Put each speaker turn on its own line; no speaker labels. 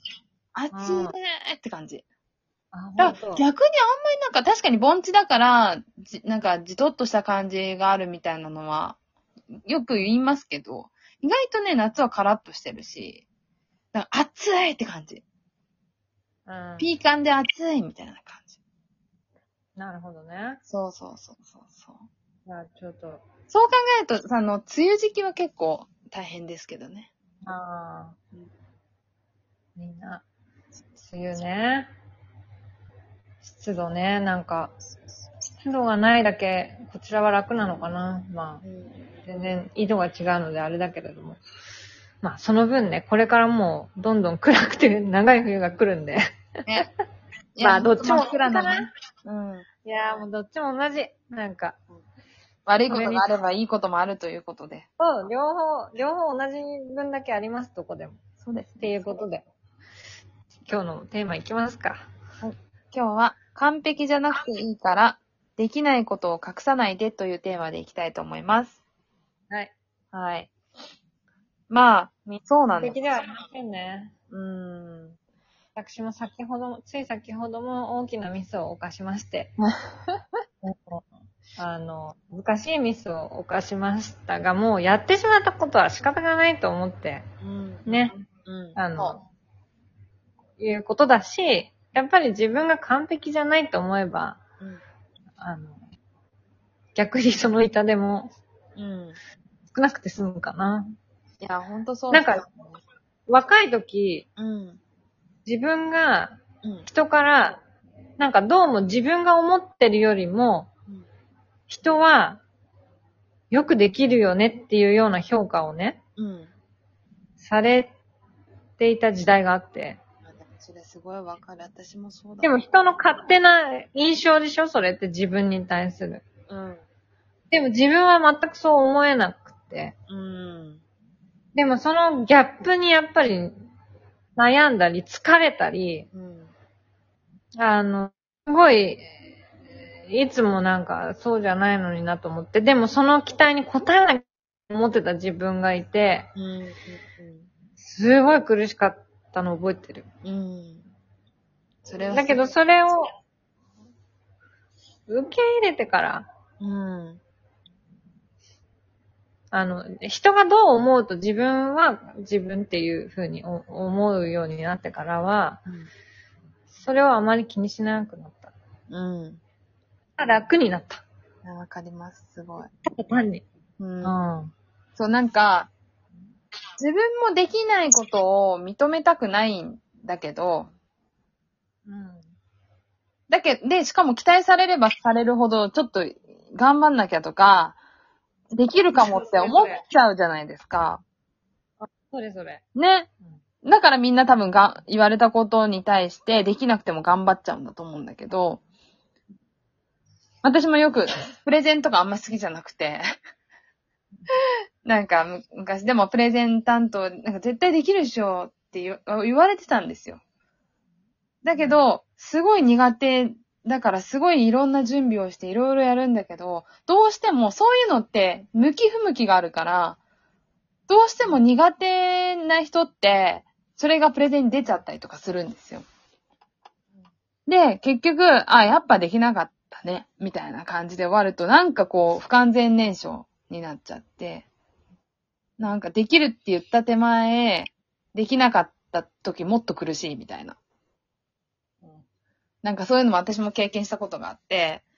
ねーって感じ。
あ
だから
ほ
逆
んと
にあんまりなんか確かに盆地だから、じなんかじとっとした感じがあるみたいなのは、よく言いますけど、意外とね、夏はカラッとしてるし、なんか暑いって感じ。
うん
ピーカンで暑いみたいな感じ。
なるほどね。
そうそうそうそうそう。
じゃあ、ちょっと、
そう考えると、あの、梅雨時期は結構大変ですけどね。
ああ
うん、
みんな、梅雨ね。湿度ね、なんか、湿度がないだけ、こちらは楽なのかな。まあ、全然、緯度が違うのであれだけれども。まあ、その分ね、これからもう、どんどん暗くて、長い冬が来るんで。。
ね
まあ、どっちも
真暗なね。うん。
いやーもうどっちも同じ。なんか、
悪いことがあればいいこともあるということで。
そう、両方、両方同じ分だけあります、どこでも。
そうです
っ。ていうことで。今日のテーマいきますか。
今日は完璧じゃなくていいから、できないことを隠さないでというテーマでいきたいと思います。
はい。
はい。まあ、そうなん
完
です
璧。ではありませんね。
うーん。
私も先ほども、つい先ほども大きなミスを犯しまして。あの、難しいミスを犯しましたが、もうやってしまったことは仕方がないと思って、
うん。
ね、
うん。
あの、いうことだし、やっぱり自分が完璧じゃないと思えば、
そう、うん
あの、逆にその痛手も
うん。
少なくて済むかな。
いや、ほんとそう。
なんか、若い時、
うん。
自分が
うん。
人から、なんかどうも自分が思ってるよりも
うん、
人は、よくできるよねっていうような評価をね、
うん。
されていた時代があって。
あでもそれすごいわかる。私もそうだ。
でも、人の勝手な印象でしょそれって自分に対する。
うん。
でも自分は全くそう思えなくて。
うん。
でもそのギャップにやっぱり悩んだり疲れたり、
うん。
あの、すごい、いつもなんかそうじゃないのになと思って、でもその期待に応えなきゃと思ってた自分がいて、
うん。
すごい苦しかったの覚えてる。
うん。うん。それは、
だけど、それを受け入れてから、
うん。
あの、人がどう思うと自分は自分っていう風にお思うようになってからは、それをあまり気にしなくなった。
うん。
楽になった。
いやわかります。すごい。
ただ単に。
うん
うん。
そう、なんか、自分もできないことを認めたくないんだけど、
うん。
だけど、で、しかも期待されればされるほど、ちょっと頑張んなきゃとか、できるかもって思っちゃうじゃないですか。
それぞれ。
ね。だからみんな多分が、言われたことに対して、できなくても頑張っちゃうんだと思うんだけど、私もよく、プレゼントがあんま好きじゃなくて、なんか、む昔、でもプレゼン担当、なんか絶対できるでしょって言わ言われてたんですよ。だけど、すごい苦手だから、すごいいろんな準備をしていろいろやるんだけど、どうしてもそういうのって、向き不向きがあるから、どうしても苦手な人って、それがプレゼンに出ちゃったりとかするんですよ。で、結局、あ、やっぱできなかったね、みたいな感じで終わると、なんかこう、不完全燃焼になっちゃって、なんかできるって言った手前、できなかった時もっと苦しいみたいな。なんかそういうのも私も経験したことがあって、